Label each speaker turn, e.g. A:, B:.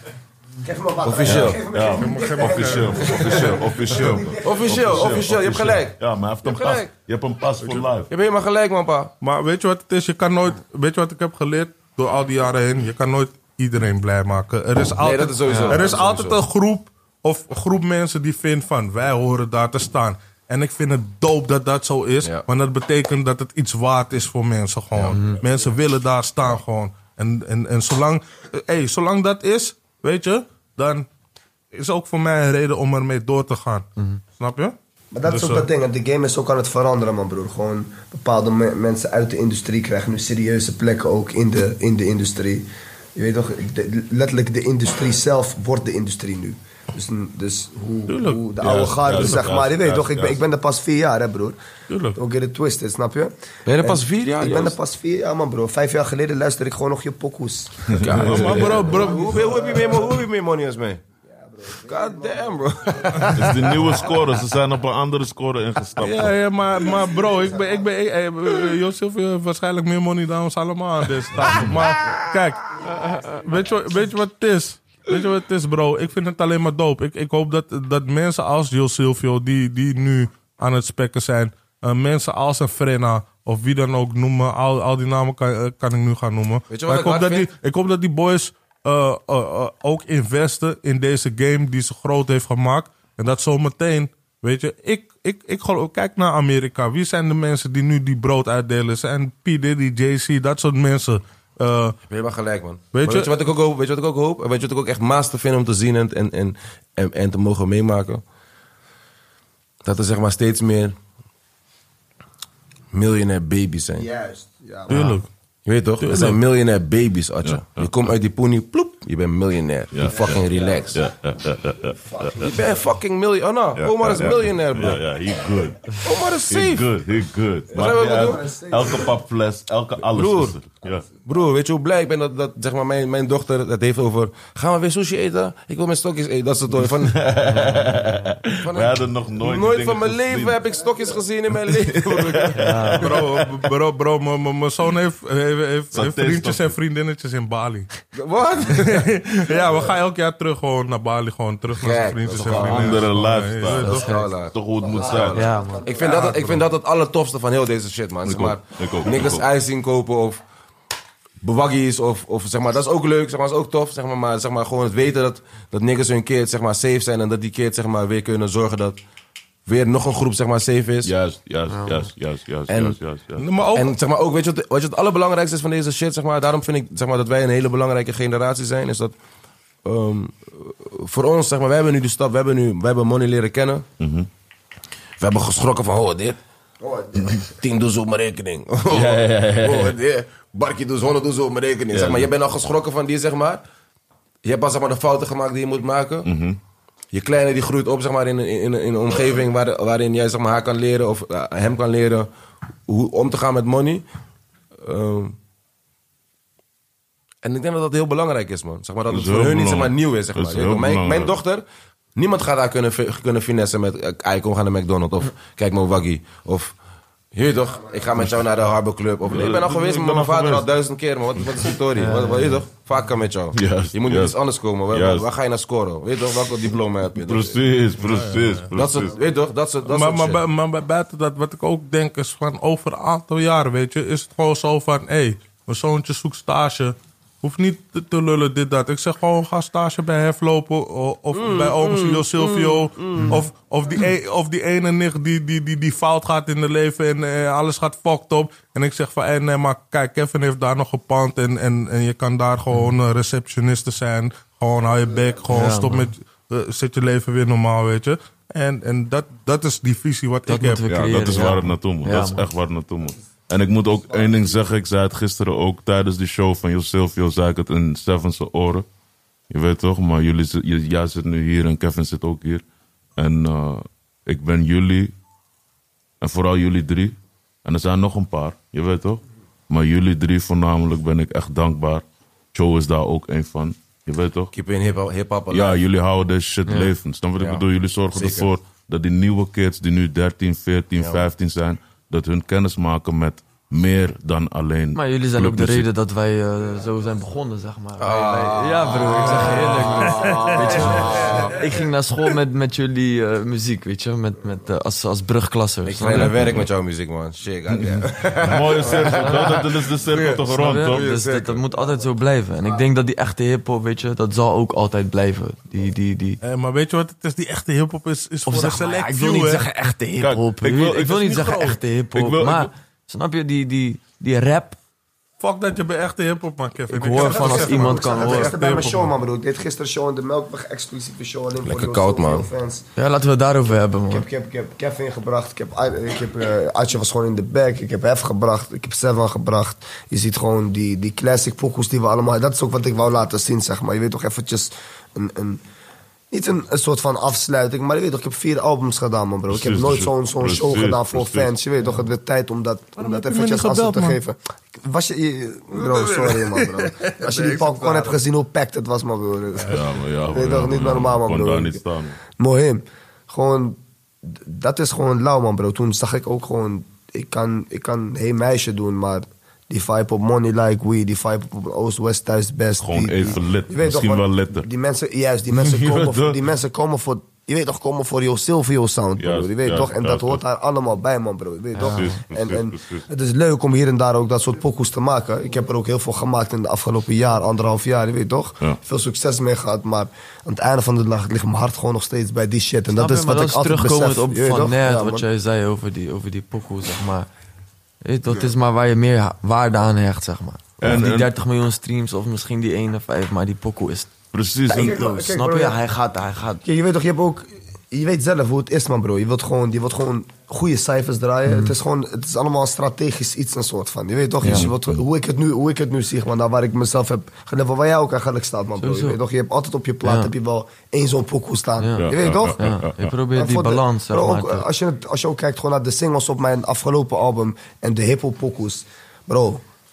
A: Geef me wat.
B: Officieel.
A: Geef me-
C: Ja,
A: geef me- geef me-
C: officieel, officieel, officieel.
B: Officieel, officieel, je hebt gelijk.
C: Ja, maar hij heeft een pas.
B: gelijk.
C: Je hebt een pas voor live.
B: Je hebt helemaal gelijk, man, pa.
D: Maar weet je wat het is? Je kan nooit. Weet je wat ik heb geleerd door al die jaren heen? Je kan nooit iedereen blij maken. Er is altijd,
B: dat is sowieso.
D: er
B: Dat
D: is
B: is
D: altijd
B: sowieso.
D: een groep of een groep mensen die vindt van wij horen daar te staan. En ik vind het dope dat dat zo is.
B: Ja.
D: Want dat betekent dat het iets waard is voor mensen gewoon. Mensen willen daar staan gewoon. En, en, en zolang, eh, hey, zolang dat is, weet je, dan is ook voor mij een reden om ermee door te gaan.
B: Mhm.
D: Snap je?
A: Maar dat
D: Dus,
A: is ook
D: eh,
A: dat ding, want de game is ook aan het veranderen, man broer. Gewoon bepaalde me- mensen uit de industrie krijgen nu serieuze plekken ook in de, in de industrie. Je weet toch, de- letterlijk de industrie zelf wordt de industrie nu. Dus, dus hoe,
D: Tuurlijk.
A: hoe de oude
C: Juist,
A: garde,
C: juist,
A: zeg maar. Je
C: juist,
A: weet toch,
C: juist,
A: ik ben, ik
C: juist.
A: ben er pas vier jaar, hè broer.
D: Tuurlijk.
A: Ook in de twist, hè, snap je?
B: Ben je er
A: En
B: pas vier jaar,
A: Ik ben er
B: Joost?
A: pas vier jaar, man broer. Vijf jaar geleden luisterde ik gewoon nog je pokoes.
B: Ja, maar bro, bro. Hoe, hoe, heb je meer, hoe heb je meer money als mij? God damn, bro.
C: Het is de Dus nieuwe score. Ze zijn op een andere score ingestapt.
D: Ja, ja maar, maar bro, ik ben, ik ben eh, eh, eh, Josef eh, waarschijnlijk meer money dan ons allemaal aan deze tafel. Maar kijk, weet je, wat- weet je wat het is? Weet je wat het is, bro? Ik vind het alleen maar dope. Ik, ik hoop dat, dat mensen als Jo Silvio, die, die nu aan het spekken zijn, eh, mensen als een Frenna of wie dan ook noemen, al, al die namen kan, eh, kan ik nu gaan noemen.
B: Weet je wat
D: Maar
B: ik
D: ik,
B: hard
D: hoop dat die,
B: vind?
D: ik hoop dat die boys eh, eh, eh, ook investen in deze game die ze groot heeft gemaakt. En dat zometeen, weet je, ik, ik, ik, geloof- kijk naar Amerika. Wie zijn de mensen die nu die brood uitdelen? Zijn P. Diddy, JC, dat soort mensen. Eh,
B: Je hebt helemaal gelijk, man. Maar
D: Weet
B: Weet, je,
D: je-
B: wat ik ook hoop? Weet je wat ik ook hoop? En weet je wat ik ook echt master vind om te zien en, en, en, en, en te mogen meemaken? Dat er zeg maar steeds meer miljonair baby's zijn.
A: Juist, ja.
D: tuurlijk.
B: Je weet toch? Er zijn miljonair baby's, Atje. Je komt uit die poenie, ploep, je bent miljonair. je fucking relaxed. Je bent fucking miljonair. Oh,
C: Ja,
B: nou, Omar
C: ja,
B: is
C: ja.
B: miljonair,
C: Ja,
B: bro.
C: ja, he good.
B: Omar is
C: He
B: safe.
C: good, he good.
B: Wat
C: Maakt
B: hebben
C: niet
B: we
C: uit. Elke papfles, elke alles
B: Broer.
C: is er. Ja.
B: Broer, weet je hoe blij ik ben dat, dat zeg maar, mijn, mijn dochter het heeft over... Gaan we weer sushi eten? Ik wil mijn stokjes eten. Dat soort dingen. Van, van,
C: We hadden nog nooit
B: Nooit
C: dingen
B: van mijn
C: gezien.
B: leven heb ik stokjes gezien in mijn leven. Ja.
D: Bro, bro, bro, m- m- mijn zoon heeft, heeft, heeft, heeft vriendjes
C: stoppen.
D: en vriendinnetjes in Bali.
B: Wat?
D: ja, we gaan elk jaar terug gewoon naar Bali, gewoon terug naar zijn
B: Kijk,
D: vriendjes en
B: dat is wel een
D: vriendinnetjes.
C: andere
D: Gewoon,
C: lifestyle.
D: eh, je weet
B: Dat
D: toch?
B: is gewoon laag.
C: Toch hoe het moet zijn.
E: Ja, man.
B: Ik vind, dat, ik vind dat het allertofste van heel deze shit, man. Zeg
C: ook,
B: maar,
C: ik ook, ik
B: niks
C: ook.
B: ijs zien kopen of bewaggies of, of zeg maar, dat is ook leuk, zeg maar, dat is ook tof, zeg maar, maar zeg maar gewoon het weten dat, dat niggers hun keert, zeg maar, safe zijn en dat die keert, zeg maar, weer kunnen zorgen dat weer nog een groep, zeg maar, safe is.
C: Juist, juist, juist, juist, juist,
B: En-
C: juist, juist. juist.
D: Maar ook,
B: En zeg maar ook, weet je wat, wat je het allerbelangrijkste is van deze shit, zeg maar, daarom vind ik zeg maar, dat wij een hele belangrijke generatie zijn, is dat ehm, voor ons, zeg maar, wij hebben nu de stap, we hebben nu, wij hebben money leren kennen. We hebben geschrokken van, oh dit,
A: Oh,
B: 10 doezel op mijn rekening. Oh, oh, dit. barkje doezel, 100 doezel op mijn rekening. zeg maar, je bent al geschrokken van die, zeg maar. Je hebt al zeg maar, de fouten gemaakt die je moet maken. Je kleine die groeit op zeg maar, in, in, in een omgeving waar, waarin jij zeg maar, haar kan leren of eh, hem kan leren hoe om te gaan met money. Ehm, en ik denk dat dat heel belangrijk is, man. Zeg maar, dat
C: Dat
B: het
C: is
B: voor
C: heel
B: hun niet zeg maar,
C: belangrijk.
B: nieuw is. Zeg
C: Dat
B: maar.
C: is
B: Je weet
C: heel
B: toch, mijn, mijn
C: belangrijk.
B: dochter, niemand gaat daar kunnen, fi- kunnen finessen met... eh, "Ai, kom, we gaan naar McDonald's. Of kijk maar Waggy. Of, je weet toch, ik ga met jou naar de Harbor Club. Of, ik ben al
C: dat-
B: geweest
C: ik
B: met
C: ben
B: mijn
C: al
B: vader al
C: geweest.
B: duizend keer. Maar wat, wat is de story? Wat, wat, je weet toch, vaak kan met jou.
C: Juist,
B: je moet met
C: juist.
B: iets anders komen. Waar,
C: Juist.
B: waar ga je naar scoren? Weet je toch, welke diploma heb je?
C: Precies, precies,
B: Dat
C: precies.
B: soort, weet je toch, dat soort, dat
D: maar,
B: soort
D: maar,
B: shit.
D: bu- maar bu- buiten dat, wat ik ook denk is van over een aantal jaren, weet je, is het gewoon zo van, hé, hey, mijn zoontje zoekt stage. Hoeft niet te, te lullen, dit, dat. Ik zeg gewoon, ga stage bij Hef lopen. o- Of
B: Mm,
D: bij Ooms Jos Silvio. Mm. Of, of, die e- of die ene nicht die, die, die, die fout gaat in het leven en eh, alles gaat fucked op. En ik zeg van, hey, nee, maar kijk, Kevin heeft daar nog een pand. En, en, en je kan daar gewoon eh, receptioniste zijn. Gewoon hou je bek, gewoon stop met... eh, zet je leven weer normaal, weet je. En, en dat, dat is die visie wat
E: Dat
D: ik heb.
E: moeten we
C: Ja,
E: creëren.
C: dat is waar het naartoe moet.
E: Ja,
C: dat is
E: man.
C: echt waar het naartoe moet. En ik moet ook één ding zeggen. Ik zei het gisteren ook tijdens de show van Jos Silvio. Zei ik het in Seven's oren. Je weet toch, maar jullie, zit- j- jij zit nu hier en Kevin zit ook hier. En eh, ik ben jullie. En vooral jullie drie. En er zijn nog een paar, je weet toch? Maar jullie drie voornamelijk ben ik echt dankbaar. Joe is daar ook één van. Je weet toch?
B: Keep in hip-hop, hip-hop alive.
C: Ja, jullie houden deze shit levend. Dan wat ik
B: Ja.
C: bedoel, jullie zorgen
B: Zeker.
C: ervoor dat die nieuwe kids die nu 13, 14, 15 zijn, dat hun kennis maken met meer dan alleen.
E: Maar jullie zijn ook de
C: clubmuziek.
E: reden dat wij eh, zo zijn begonnen, zeg maar. Wij-
B: Ah.
E: wij- ja, broer, ik zeg je eerlijk. broer. Weet je, ik ging naar school met, met jullie eh, muziek, weet je, met, met, eh, als, als brugklasser.
B: Ik
E: snap
B: ga
E: je?
B: naar werk met jouw muziek, man. Shit, goddamn.
C: Mooie cirkel, dat, dat is de cirkel toch
E: Snap
C: rond,
E: je?
C: toch?
E: Dus dat, dat moet altijd zo blijven. En ik denk dat die echte hip-hop, weet je, dat zal ook altijd blijven. Die, die, die.
D: Eh, maar weet je wat het is? Die echte hip-hop is, is
E: Of
D: voor een
E: zeg maar,
D: select
E: ja, ik wil
D: few,
E: niet
D: hè.
E: zeggen echte hip-hop.
C: Kijk, ik
E: Ik
C: wil-
E: wil,
C: ik
E: ik wil
C: is
E: niet
C: niet
E: zeggen
C: groot.
E: echte
C: Ik
E: hip-hop.
C: wil- ik
E: Maar
C: wil-
E: snap je, die, die, die rap,
D: Fuck dat je bij echte hip-hop maakt, Kevin.
E: ik hoor van als iemand kan
A: Ik
E: horen.
A: gisteren bij mijn show, man, broer. Ik deed gisteren show in de Melkweg, exclusieve show. Alleen
B: Lekker
A: voor de-
B: koud, man.
A: voor de fans.
E: Ja, laten we het daarover hebben,
A: Ik
E: man.
A: heb, ik, heb, ik heb Kevin gebracht, ik heb, Ad- ik heb eh, Adje was gewoon in de back, ik heb Hef gebracht, ik heb Seven gebracht. Je ziet gewoon die, die classic pokoes die we allemaal... Dat is ook wat ik wou laten zien, zeg maar. Je weet toch eventjes een... een niet een, een soort van afsluiting, maar je weet toch, ik heb vier albums gedaan, man, bro. ik heb
C: Precies,
A: nooit
C: dus-
A: zo'n zo'n show
C: precies,
A: gedaan voor
C: precies.
A: fans. Je weet toch, het werd tijd om dat, om dat
D: heb je me
A: eventjes
D: niet
A: als te
D: gebeld, man?
A: geven. Was je... je- Bro, sorry, man, bro. Als je die popcorn hebt gezien, hoe packed het was, man, bro.
C: Ja, maar ja.
A: Weet toch, niet normaal, man,
C: Ik kon
A: broer.
C: daar niet staan.
A: Mohim. Gewoon, d- dat is gewoon lauw, man, bro. Toen zag ik ook gewoon, ik kan, ik kan hey meisje doen, maar die vibe op Money Like We, die vibe op Oost-West thuis best.
C: Gewoon
A: die- die-
C: even lit,
A: je weet
C: misschien
A: man,
C: wel litter.
A: Die mensen, juist, die mensen
C: Ja,
A: komen, voor,
C: dat-
A: die mensen komen voor, je weet toch, komen voor jouw Silvio sound, bro.
C: Juist,
A: je weet
C: ja,
A: toch, en dat
C: juist,
A: hoort
C: dat-
A: daar allemaal bij, man, bro. Je weet toch?
C: Precies,
A: en,
C: precies,
A: en
C: precies.
A: het is leuk om hier en daar ook dat soort pokoes te maken. Ik heb er ook heel veel gemaakt in de afgelopen jaar, anderhalf jaar, je weet toch?
C: Ja.
A: Veel succes mee gehad, maar aan het einde van de dag ligt mijn hart gewoon nog steeds bij die shit. En dat
E: Snap
A: is
E: je? Maar
A: wat ik
E: dat is
A: altijd
E: terugkomend
A: besef.
E: op
A: je weet
E: van
A: toch?
E: net,
A: Ja,
E: wat
A: man.
E: jij zei over die, over die pokoe, zeg maar. Weet je, Dat is maar waar je meer ha- waarde aan hecht, zeg maar.
C: En-
E: En, die
C: en-
E: 30 miljoen streams of misschien die 1 of 5, maar die pokoe is
C: Precies. en-
A: bro,
E: tijdloos.
A: kijk,
E: Snap
A: bro,
E: je?
A: ja.
E: Hij gaat, hij gaat.
A: Kijk, je weet toch, je hebt ook... Je weet zelf hoe het is, man, bro. Je wilt gewoon, je wilt gewoon goede cijfers draaien.
C: Mhm.
A: Het is gewoon... Het is allemaal strategisch iets, een soort van. Je weet toch? Dus je wilt, hoe, ik het nu, hoe ik het nu zie, man. Daar waar ik mezelf heb... geleverd, Waar jij ook eigenlijk staat, man, bro. Je
E: Sowieso.
A: weet toch? Je hebt altijd op je plaat
E: Ja.
A: heb je wel één zo'n pokoe staan.
E: Ja.
A: Je weet
C: Ja,
A: toch?
C: ja,
E: Ja, je probeert
A: Maar
E: die
A: voor de-
E: balans, zeg
A: bro,
E: maar.
A: ook,
E: te-
A: eh, als, je, het- als je ook kijkt gewoon naar de singles op mijn afgelopen album en de hiphop-pokoes. Bro,